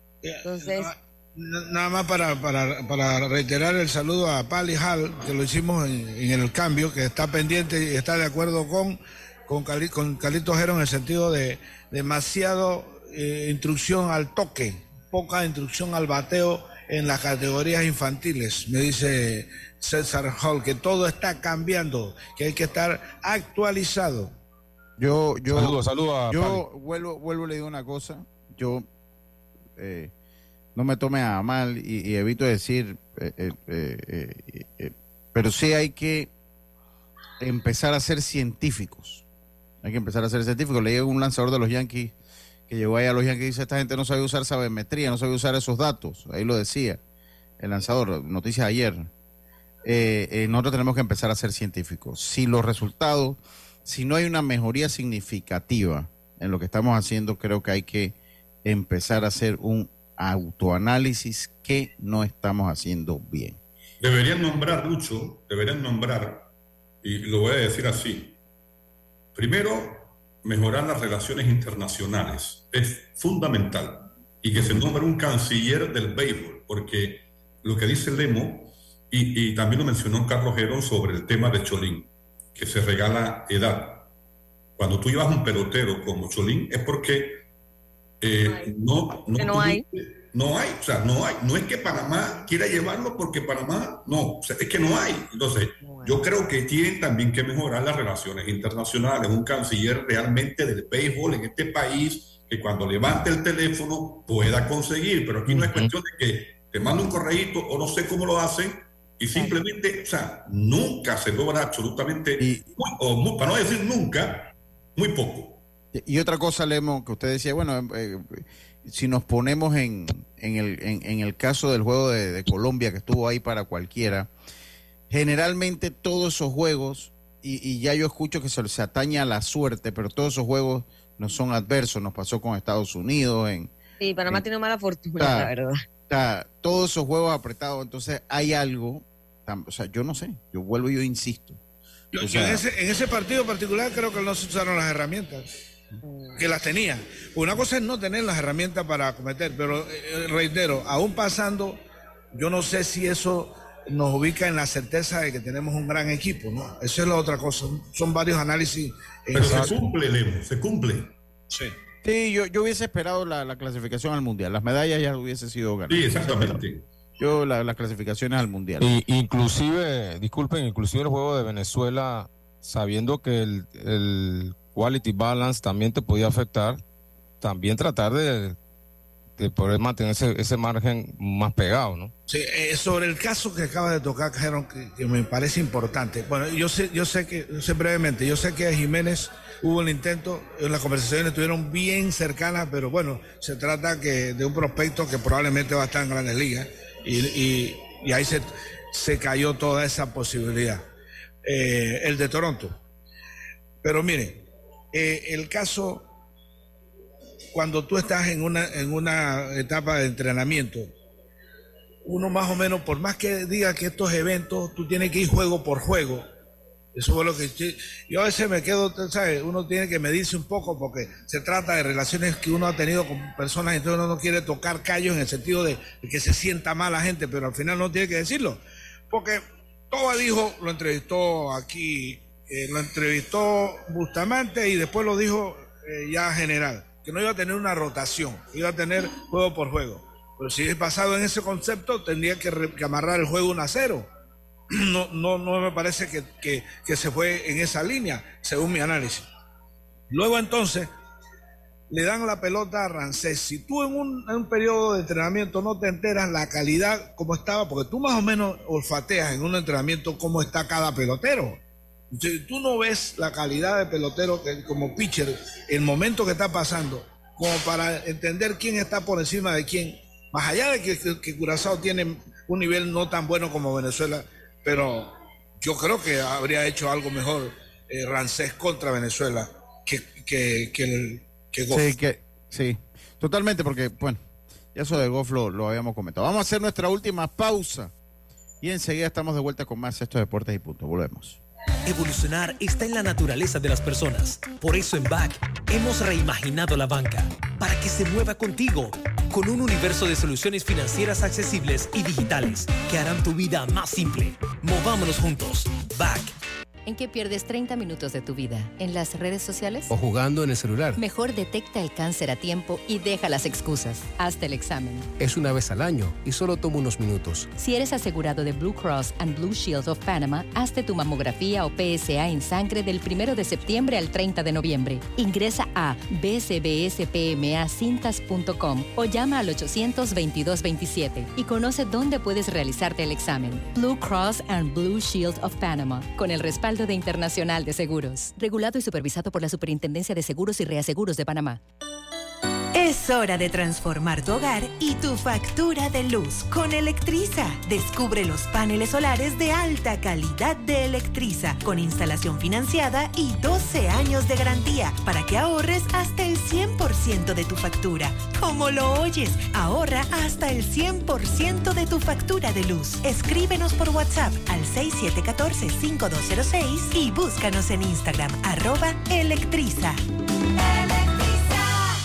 Entonces, Nada más para, para, para reiterar el saludo a Pali Hall, que lo hicimos en, en el cambio, que está pendiente y está de acuerdo con, con, Cali- con Calito Jero en el sentido de demasiado eh, instrucción al toque, poca instrucción al bateo en las categorías infantiles. Me dice César Hall que todo está cambiando, que hay que estar actualizado. Yo, yo, saludos a Yo vuelvo, vuelvo le digo una cosa. Yo eh, no me tome a mal y, y evito decir, eh, eh, eh, eh, pero sí hay que empezar a ser científicos. Hay que empezar a ser científicos. Le llega un lanzador de los Yankees que llegó ahí a Yankees y dice, esta gente no sabe usar sabermetría, no sabe usar esos datos. Ahí lo decía el lanzador, noticias ayer. Eh, eh, nosotros tenemos que empezar a ser científicos. Si los resultados, si no hay una mejoría significativa en lo que estamos haciendo, creo que hay que empezar a hacer un autoanálisis que no estamos haciendo bien. Deberían nombrar, Lucho, deberían nombrar, y lo voy a decir así. Primero, mejorar las relaciones internacionales. Es fundamental. Y que se nombre un canciller del béisbol, porque lo que dice Lemo, y, y también lo mencionó Carlos Gerón sobre el tema de Cholín, que se regala edad. Cuando tú llevas un pelotero como Cholín, es porque eh, no, no, Que no hay. No hay, o sea, no hay. No es que Panamá quiera llevarlo porque Panamá, no, o sea, es que no hay. Entonces, yo creo que tienen también que mejorar las relaciones internacionales. Un canciller realmente del béisbol en este país que cuando levante el teléfono pueda conseguir, pero aquí no es cuestión de que te manda un correíto o no sé cómo lo hacen y simplemente, o sea, nunca se logra absolutamente, muy- o muy- para no decir nunca, muy poco. Y otra cosa, Lemo, que usted decía, bueno, eh, eh, si nos ponemos en, en, el, en, en el caso del juego de, de Colombia, que estuvo ahí para cualquiera, generalmente todos esos juegos, y, y ya yo escucho que se, se atañe a la suerte, pero todos esos juegos no son adversos, nos pasó con Estados Unidos, en, Sí, Panamá tiene mala fortuna, la verdad. todos esos juegos apretados, entonces hay algo, tam- o sea, yo no sé, yo vuelvo y yo insisto. Yo- O yo sea, en, ese, en ese partido particular creo que no se usaron las herramientas que las tenía. Una cosa es no tener las herramientas para cometer, pero eh, reitero, aún pasando, yo no sé si eso nos ubica en la certeza de que tenemos un gran equipo, ¿no? Eso es la otra cosa. Son varios análisis. Pero se cumple, Lemo, se cumple. Sí. Sí, yo, yo hubiese esperado la, la clasificación al mundial. Las medallas ya hubiese sido ganadas. Sí, exactamente. Yo la- las clasificaciones al mundial. Y, inclusive, disculpen, inclusive el juego de Venezuela, sabiendo que el, el quality balance también te podía afectar, también tratar de, de poder mantener ese, ese margen más pegado, ¿no? Eh, sobre el caso que acaba de tocar, que, me parece importante. Bueno, yo sé, yo sé que, yo sé brevemente, yo sé que a Jiménez hubo el intento, en las conversaciones estuvieron bien cercanas, pero bueno, se trata que de un prospecto que probablemente va a estar en grandes ligas y, y- ahí se, se cayó toda esa posibilidad. Eh, el de Toronto. Pero mire, eh, el caso, cuando tú estás en una, en una etapa de entrenamiento, uno más o menos, por más que diga que estos eventos, tú tienes que ir juego por juego. Eso fue lo que yo, a veces me quedo, ¿sabes? Uno tiene que medirse un poco porque se trata de relaciones que uno ha tenido con personas, entonces uno no quiere tocar callos en el sentido de que se sienta mal la gente, pero al final no tiene que decirlo. Porque Toba dijo, lo entrevistó aquí, eh, lo entrevistó Bustamante y después lo dijo eh, ya general, que no iba a tener una rotación, iba a tener juego por juego. Pero si es basado en ese concepto, tendría que, amarrar el juego 1 a 0. No, no, no me parece que, que- que se fue en esa línea, según mi análisis. Luego entonces, le dan la pelota a Rancés. Si tú en un, en un periodo de entrenamiento no te enteras la calidad como estaba, porque tú más o menos olfateas en un entrenamiento cómo está cada pelotero. Si tú no ves la calidad de pelotero que, como pitcher, el momento que está pasando, como para entender quién está por encima de quién, más allá de que, Curazao tiene un nivel no tan bueno como Venezuela, pero yo creo que habría hecho algo mejor eh, Rancés contra Venezuela que, que, que el que Goff. Sí, sí, totalmente, porque, bueno, ya eso de Goff lo, lo habíamos comentado. Vamos a hacer nuestra última pausa y enseguida estamos de vuelta con más estos deportes y punto. Volvemos. Evolucionar está en la naturaleza de las personas. Por eso en BAC hemos reimaginado la banca para que se mueva contigo, con un universo de soluciones financieras accesibles y digitales que harán tu vida más simple. Movámonos juntos. BAC. ¿En qué pierdes 30 minutos de tu vida? ¿En las redes sociales? ¿O jugando en el celular? Mejor detecta el cáncer a tiempo y deja las excusas. Hazte el examen. Es una vez al año y solo toma unos minutos. Si eres asegurado de Blue Cross and Blue Shield of Panama, hazte tu mamografía o PSA en sangre del 1 de septiembre al 30 de noviembre. Ingresa a bcbspmacintas.com o llama al 822-27 y conoce dónde puedes realizarte el examen. Blue Cross and Blue Shield of Panama, con el respaldo de Internacional de Seguros. Regulado y supervisado por la Superintendencia de Seguros y Reaseguros de Panamá. Es hora de transformar tu hogar y tu factura de luz con Electriza. Descubre los paneles solares de alta calidad de Electriza con instalación financiada y 12 años de garantía para que ahorres hasta el 100% de tu factura. Como lo oyes, ahorra hasta el 100% de tu factura de luz. Escríbenos por WhatsApp al 6714-5206 y búscanos en Instagram arroba Electriza.